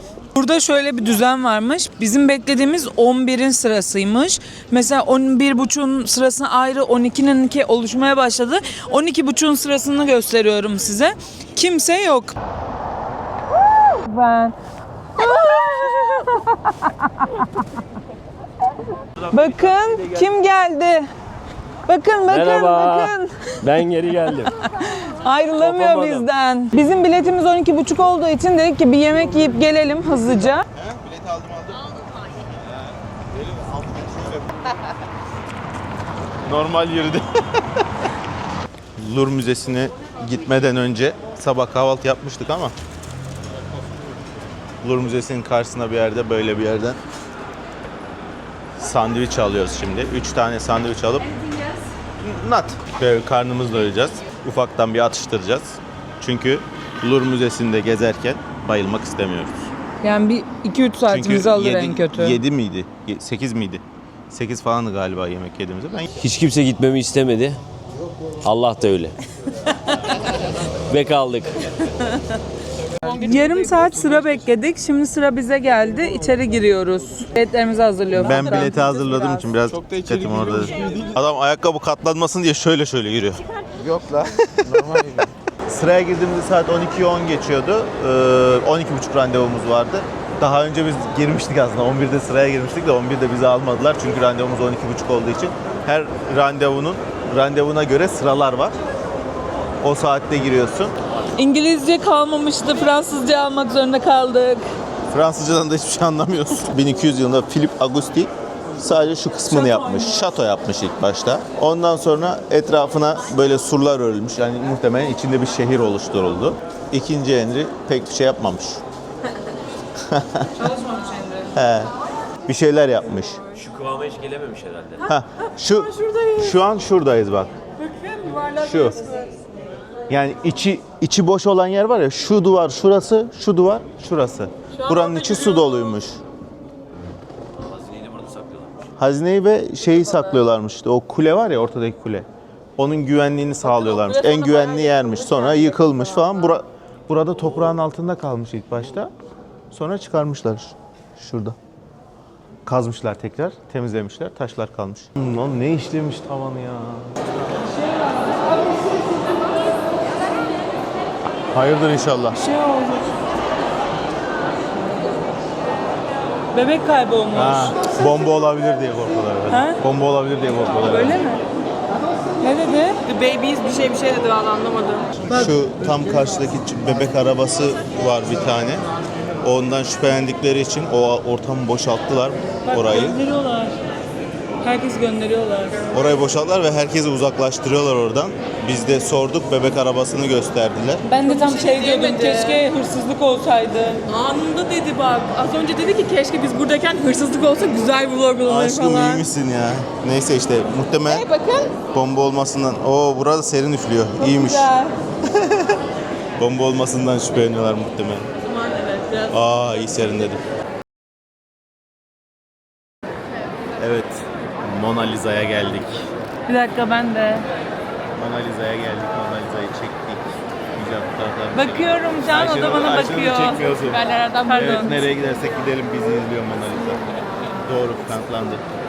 Burada şöyle bir düzen varmış. Bizim beklediğimiz 11'in sırasıymış. Mesela 11.5'un sırasına ayrı 12'ninki oluşmaya başladı. 12.5'un sırasını gösteriyorum size. Kimse yok. Ben. Bakın kim geldi? Bakın bakın Merhaba. bakın. Ben geri geldim. Ayrılamıyor Kopamadım. bizden. Bizim biletimiz 12.30 olduğu için dedik ki bir yemek yiyip gelelim hızlıca. Bilet aldım aldım. Normal yürüdü. Louvre Müzesi'ne gitmeden önce sabah kahvaltı yapmıştık ama Louvre Müzesi'nin karşısına bir yerde böyle bir yerden sandviç alıyoruz şimdi. Üç tane sandviç alıp nat. Böyle karnımızı doyuracağız. Ufaktan bir atıştıracağız. Çünkü Louvre Müzesi'nde gezerken bayılmak istemiyoruz. Yani bir 2-3 saatimizi alır en kötü. 7 miydi? 8 miydi? 8 falandı galiba yemek yediğimizde. Ben Hiç kimse gitmemi istemedi. Allah da öyle. Ve kaldık. Yarım saat sıra bekledik. Şimdi sıra bize geldi. İçeri giriyoruz. Biletlerimizi hazırlıyor. ben Fotoğraf bileti hazırladığım biraz. için biraz dikkatim orada. Adam ayakkabı katlanmasın diye şöyle şöyle yürüyor. Yok la. Normal. Sıraya girdiğimizde saat 12'ye 10 geçiyordu. Ee, 12.30 randevumuz vardı. Daha önce biz girmiştik aslında. 11'de sıraya girmiştik de 11'de bizi almadılar. Çünkü randevumuz 12.30 olduğu için. Her randevunun randevuna göre sıralar var. O saatte giriyorsun. İngilizce kalmamıştı. Fransızca almak zorunda kaldık. Fransızcadan da hiçbir şey anlamıyorsun. 1200 yılında Philip Augusti sadece şu kısmını yapmış. Şato yapmış ilk başta. Ondan sonra etrafına böyle surlar örülmüş. Yani muhtemelen içinde bir şehir oluşturuldu. İkinci Henry pek bir şey yapmamış. He. Bir şeyler yapmış. Şu kıvama hiç gelememiş herhalde. Ha, şu şu an şuradayız bak. Şu. Yani içi içi boş olan yer var ya şu duvar şurası, şu duvar şurası. Buranın içi su doluymuş. Hazineyi de burada saklıyorlarmış. Hazineyi ve şeyi saklıyorlarmış işte o kule var ya ortadaki kule. Onun güvenliğini sağlıyorlarmış. En güvenli yermiş. Sonra yıkılmış falan. Bura, burada toprağın altında kalmış ilk başta. Sonra çıkarmışlar şurada. Kazmışlar tekrar, temizlemişler. Taşlar kalmış. Hmm, lan ne işlemiş tavanı ya. Hayırdır inşallah. şey oldu. Bebek kaybolmuş. Ha, bomba olabilir diye korkuyorlar. Ha? Bomba olabilir diye korkuyorlar. Öyle mi? Ne dedi? The babies bir şey bir şey dedi valla anlamadım. Şu tam karşıdaki ç- bebek arabası var bir tane. Ondan şüphelendikleri için o ortamı boşalttılar Bak orayı. gönderiyorlar. Herkes gönderiyorlar. Orayı boşalttılar ve herkesi uzaklaştırıyorlar oradan. Biz de sorduk bebek arabasını gösterdiler. Ben de tam şey diyordum. diyemedi. Keşke hırsızlık olsaydı. Anında dedi bak. Az önce dedi ki keşke biz buradayken hırsızlık olsa güzel bir vlog olur Aşkım falan. iyi misin ya? Neyse işte muhtemelen Bakın. bomba olmasından. Oo burada serin üflüyor. İyiymiş. Güzel. Bomba olmasından şüpheleniyorlar muhtemelen. Aman evet biraz. Aa iyi serinledim. Evet. Mona Lisa'ya geldik. Bir dakika ben de. Mona Lisa'ya geldik. Mona Lisa'yı çektik. Bakıyorum şu an o da bana bakıyor. çekmiyorsun. Ben Pardon. Evet nereye gidersek gidelim bizi izliyor Mona Lisa. Doğru kanıtlandı.